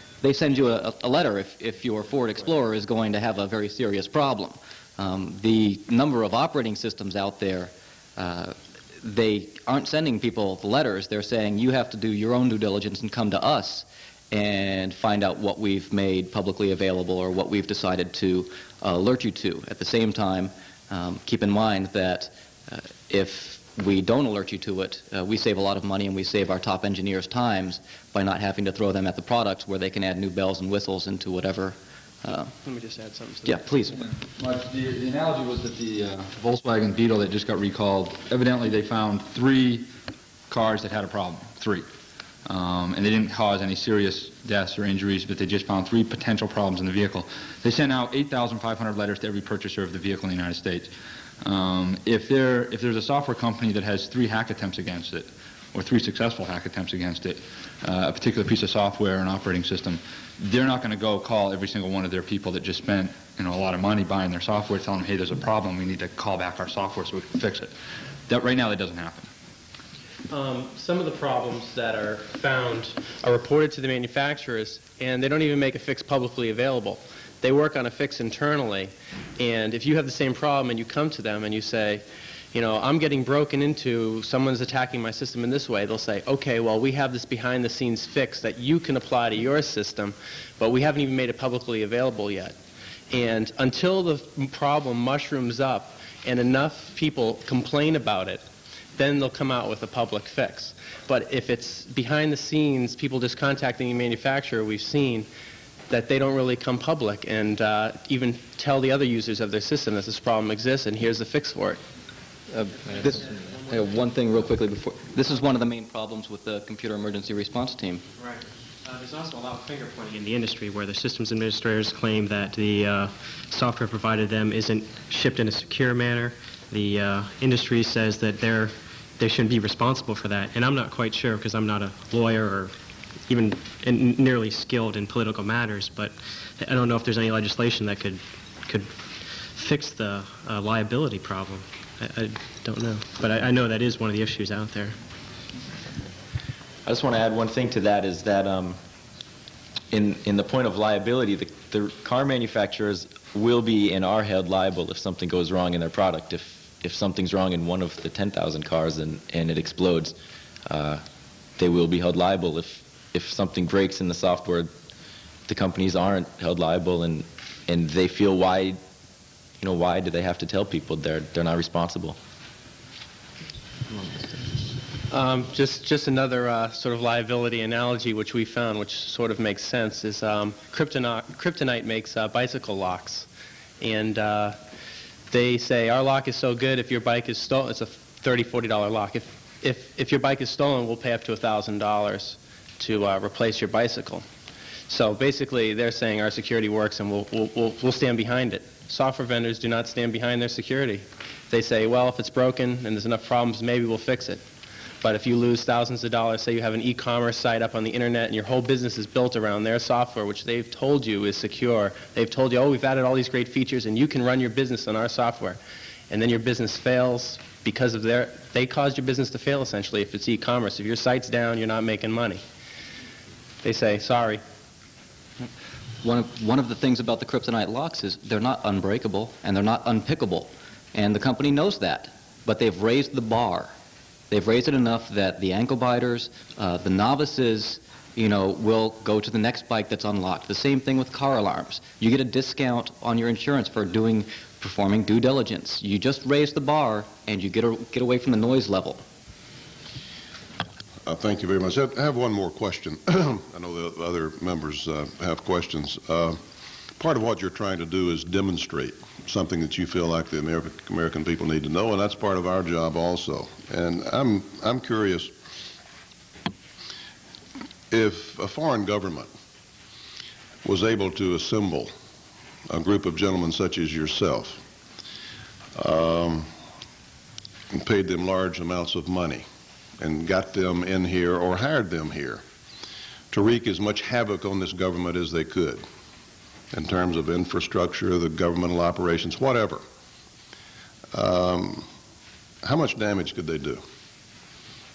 They send you a, a letter if, if your Ford Explorer is going to have a very serious problem. Um, the number of operating systems out there, uh, they aren't sending people the letters. They're saying you have to do your own due diligence and come to us and find out what we've made publicly available or what we've decided to uh, alert you to. At the same time, um, keep in mind that uh, if we don't alert you to it, uh, we save a lot of money and we save our top engineers times by not having to throw them at the products where they can add new bells and whistles into whatever. Uh, Let me just add something to yeah, that. please. But the, the analogy was that the uh, Volkswagen Beetle that just got recalled, evidently they found three cars that had a problem, three. Um, and they didn't cause any serious deaths or injuries, but they just found three potential problems in the vehicle. They sent out 8,500 letters to every purchaser of the vehicle in the United States. Um, if, there, if there's a software company that has three hack attempts against it, or three successful hack attempts against it, uh, a particular piece of software or an operating system, they're not going to go call every single one of their people that just spent you know, a lot of money buying their software, telling them, hey, there's a problem, we need to call back our software so we can fix it. That, right now, that doesn't happen. Um, some of the problems that are found are reported to the manufacturers, and they don't even make a fix publicly available. They work on a fix internally, and if you have the same problem and you come to them and you say, you know, I'm getting broken into, someone's attacking my system in this way, they'll say, okay, well, we have this behind the scenes fix that you can apply to your system, but we haven't even made it publicly available yet. And until the problem mushrooms up and enough people complain about it, then they'll come out with a public fix. But if it's behind the scenes, people just contacting the manufacturer, we've seen that they don't really come public and uh, even tell the other users of their system that this problem exists and here's the fix for it. Uh, one thing real quickly before. This is one of the main problems with the computer emergency response team. Right. Uh, there's also a lot of finger pointing in the industry where the systems administrators claim that the uh, software provided them isn't shipped in a secure manner. The uh, industry says that they're they shouldn't be responsible for that, and I'm not quite sure because I'm not a lawyer or even nearly skilled in political matters. But I don't know if there's any legislation that could could fix the liability problem. I, I don't know, but I, I know that is one of the issues out there. I just want to add one thing to that is that um, in, in the point of liability, the, the car manufacturers will be in our held liable if something goes wrong in their product. If, if something's wrong in one of the 10,000 cars and, and it explodes, uh, they will be held liable. If, if something breaks in the software, the companies aren't held liable and, and they feel why, you know, why do they have to tell people they're, they're not responsible? Um, just, just another uh, sort of liability analogy which we found, which sort of makes sense, is um, kryptonite, kryptonite makes uh, bicycle locks. And uh, they say, our lock is so good, if your bike is stolen, it's a $30, $40 lock. If, if, if your bike is stolen, we'll pay up to $1,000 to uh, replace your bicycle. So basically, they're saying our security works and we'll, we'll, we'll, we'll stand behind it. Software vendors do not stand behind their security. They say, well, if it's broken and there's enough problems, maybe we'll fix it. But if you lose thousands of dollars, say you have an e-commerce site up on the internet and your whole business is built around their software, which they've told you is secure, they've told you, oh, we've added all these great features and you can run your business on our software. And then your business fails because of their, they caused your business to fail essentially if it's e-commerce. If your site's down, you're not making money. They say, sorry. One of, one of the things about the kryptonite locks is they're not unbreakable and they're not unpickable. And the company knows that. But they've raised the bar. They've raised it enough that the ankle biters, uh, the novices, you know, will go to the next bike that's unlocked. The same thing with car alarms. You get a discount on your insurance for doing, performing due diligence. You just raise the bar and you get, a, get away from the noise level. Uh, Thank you very much. I have one more question. I know the other members uh, have questions. Uh, Part of what you're trying to do is demonstrate something that you feel like the American American people need to know, and that's part of our job also. And I'm I'm curious if a foreign government was able to assemble a group of gentlemen such as yourself um, and paid them large amounts of money and got them in here or hired them here to wreak as much havoc on this government as they could in terms of infrastructure, the governmental operations, whatever. Um, how much damage could they do?